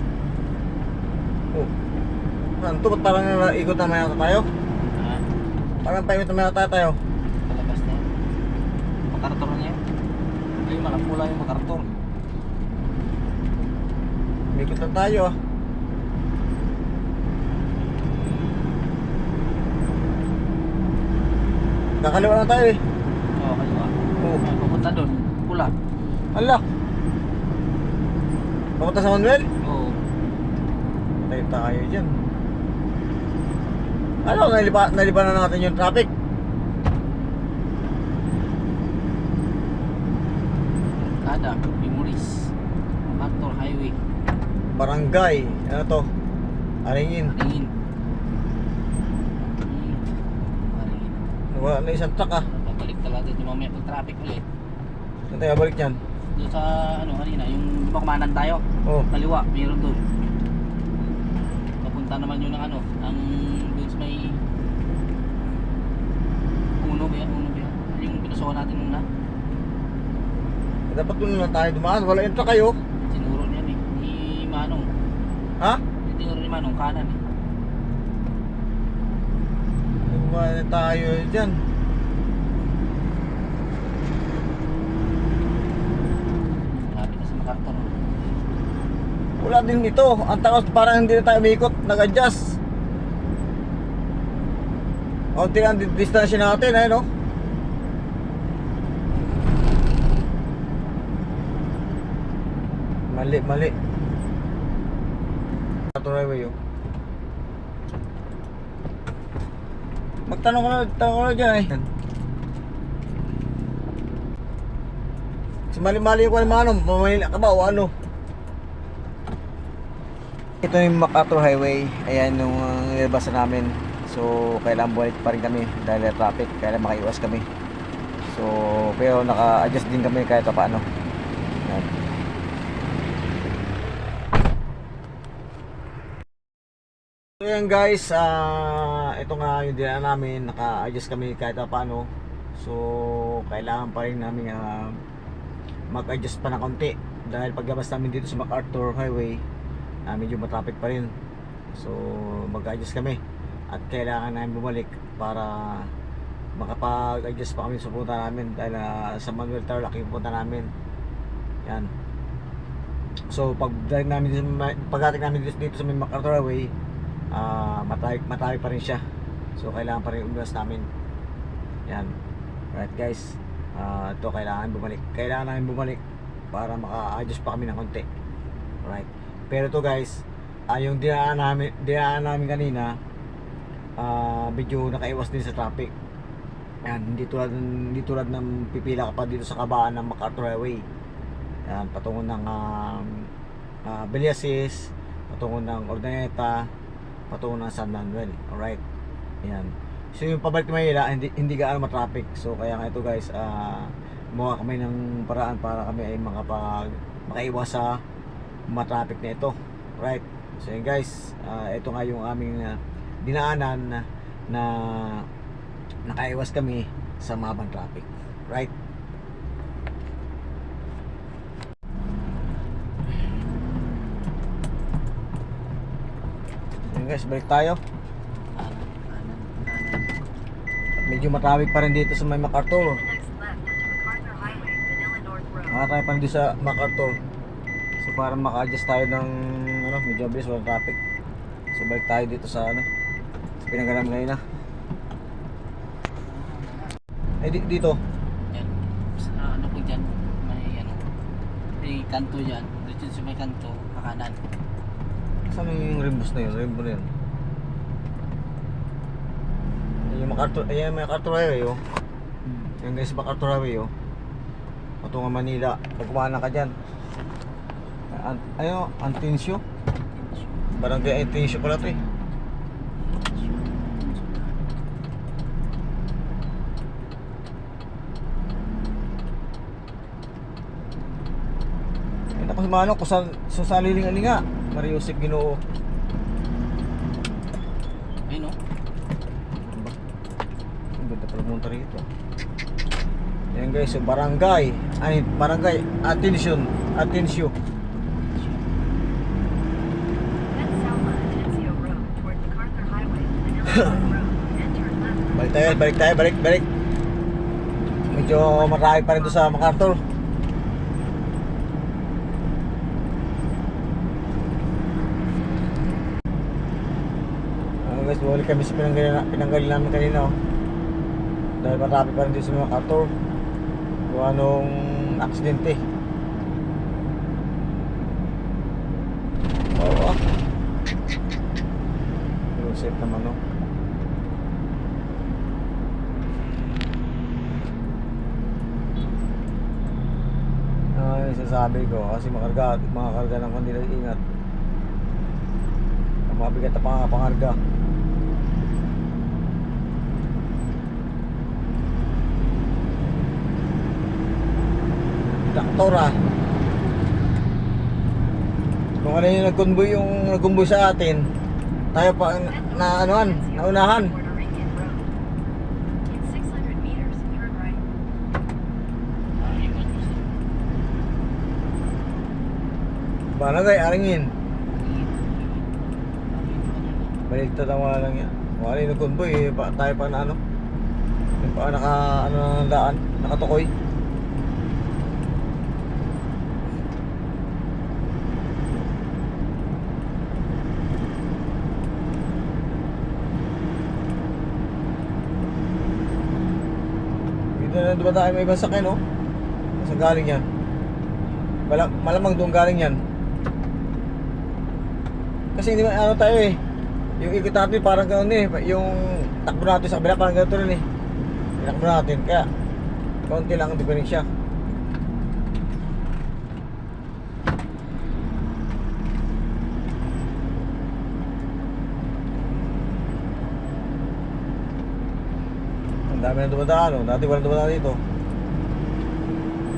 Oh. Ano to? Ba't parang ikot na maya tayo? Ha? Parang paikot na maya tayo. Palabas na. Makartor na yan. Ay, malapula yung makartor. Umikot lang tayo ah. Kakaliwa na tayo eh. Oo, kaliwa. Oo. Ah, Pupunta doon. Pula. Ala. Papunta sa Manuel? Oo. Tayo tayo dyan. Ano, naliba, naliba na natin yung traffic. Kada. Memories. Makartor Highway. Barangay. Ano to? Aringin. Aringin. Hmm. Aringin. Wala na isang truck ah. Babalik talaga dito mamaya pag traffic ulit. Saan tayo balik yan? Doon sa ano kanina, yung di ba kumanan tayo? Oh. Kaliwa, mayroon doon. Papunta naman yun ng ano, ang doon sa may Uno ba yan? Uno ba yan? Yung pinasukan natin nung na, Eh, Dapat doon lang tayo dumaan. Wala yung truck kayo. sinuro niyan eh. Ni Manong. Ha? Tinuro ni Manong kanan eh. Na tayo dyan. Na. Wala din ito. Ang takas parang hindi na tayo umikot. Nag-adjust. Kaunti ang di- distansya natin, eh, no? Mali, mali. Ito highway, oh. Magtanong ka na, tanong ka na dyan, eh. Kasi mali-mali ko naman, ano, pamanila ka ba o ano? Ito yung MacArthur Highway. Ayan yung uh, nilabasa namin. So, kailangan balik pa rin kami dahil sa traffic. Kailangan makaiwas kami. So, pero naka-adjust din kami kahit pa paano. Ayan. So, ayan guys. ah ito nga yung dinaan namin. Naka-adjust kami kahit pa paano. So, kailangan pa rin namin ah, mag-adjust pa ng konti. Dahil paglabas namin dito sa MacArthur Highway, ah, medyo matraffic pa rin. So, mag-adjust kami. At kailangan namin bumalik para makapag-adjust pa kami sa punta namin dahil ah, sa Manuel Tarlac yung punta namin. Yan. So, pag namin pagdating namin dito, sa MacArthur Highway, ah matay, matay pa rin siya. So, kailangan pa rin umiwas namin. Yan. Right guys. Ah, ito kailangan bumalik. Kailangan namin bumalik para maka-adjust pa kami ng konti. Right. Pero to guys, ah, yung dinaan namin, dinaan namin kanina, ah, medyo nakaiwas din sa traffic. Yan, hindi tulad hindi tulad ng pipila ka pa dito sa kabaan ng MacArthur Highway. Yan, patungo ng um, ah, Beliasis, patungo ng Ordaneta, patungo ng San Manuel. Alright. Yan. So yung pabalik na Manila, hindi, hindi gaano matraffic. So kaya nga ito guys, ah gumawa kami ng paraan para kami ay makapag makaiwas sa matraffic na ito. Right? So yun guys, ah ito nga yung aming ah, dinaanan na, na nakaiwas kami sa mahabang traffic. Right? Yun guys, balik tayo. Medyo matraffic pa rin dito sa may MacArthur. Makatayo pa rin dito sa MacArthur. So para maka-adjust tayo ng ano, medyo mabilis walang traffic. So balik tayo dito sa ano, sa pinanggalan ngayon na. Eh di, dito, Yan. Sa ano ko dyan, may ano, may kanto dyan. Dito sa may kanto, kakanan. Saan yung rimbus na yun? Rainbow na yun. Yung MacArthur, ayan may MacArthur Highway oh. Yan guys, MacArthur Highway oh. Patungan Manila. Pag kumana ka dyan. An ano, Antinsio? Barangay Antinsio pala ito eh. Ay, naku, mano, kung saan, saan lilingan nga. Mariusip Ginoo. Ayun o. Ang ganda pala pumunta rito. Yan guys, so barangay. Ay, barangay. Attention. Attention. Balik tayo, balik tayo, balik, balik. Medyo marami pa rin doon sa MacArthur. Ano guys, bumalik kami sa pinanggalan namin kanina. Oh. Dahil marami pa rin doon sa MacArthur. Kung anong aksidente. Oo ah. Pero safe naman oh. Ay, sasabi ko kasi makarga, makakarga ng kanila ingat. Mabigat na pang pangarga. Traktora. Kung ano yung nag-convoy yung nag-convoy sa atin, tayo pa na anuan, naunahan. Toward Arabian Road. In 600 meters, turn right. Ayun o. Barangay, aringin. Baligtad ang wala lang yan. Wala yung nag-convoy, eh, pa, tayo pa na ano. Yung pa naka, ano ng daan, nakatukoy. Dito na diba tayo may ibang sakyan, no? Saan galing yan? Mala malamang doon galing yan. Kasi hindi ano tayo eh. Yung ikot natin parang gano'n eh. Yung takbo natin sa kabila parang gano'n rin eh. Takbo natin. Kaya, konti lang ang diferensya. Ang dami na dumadaan. Oh. Dati walang dumadaan dito.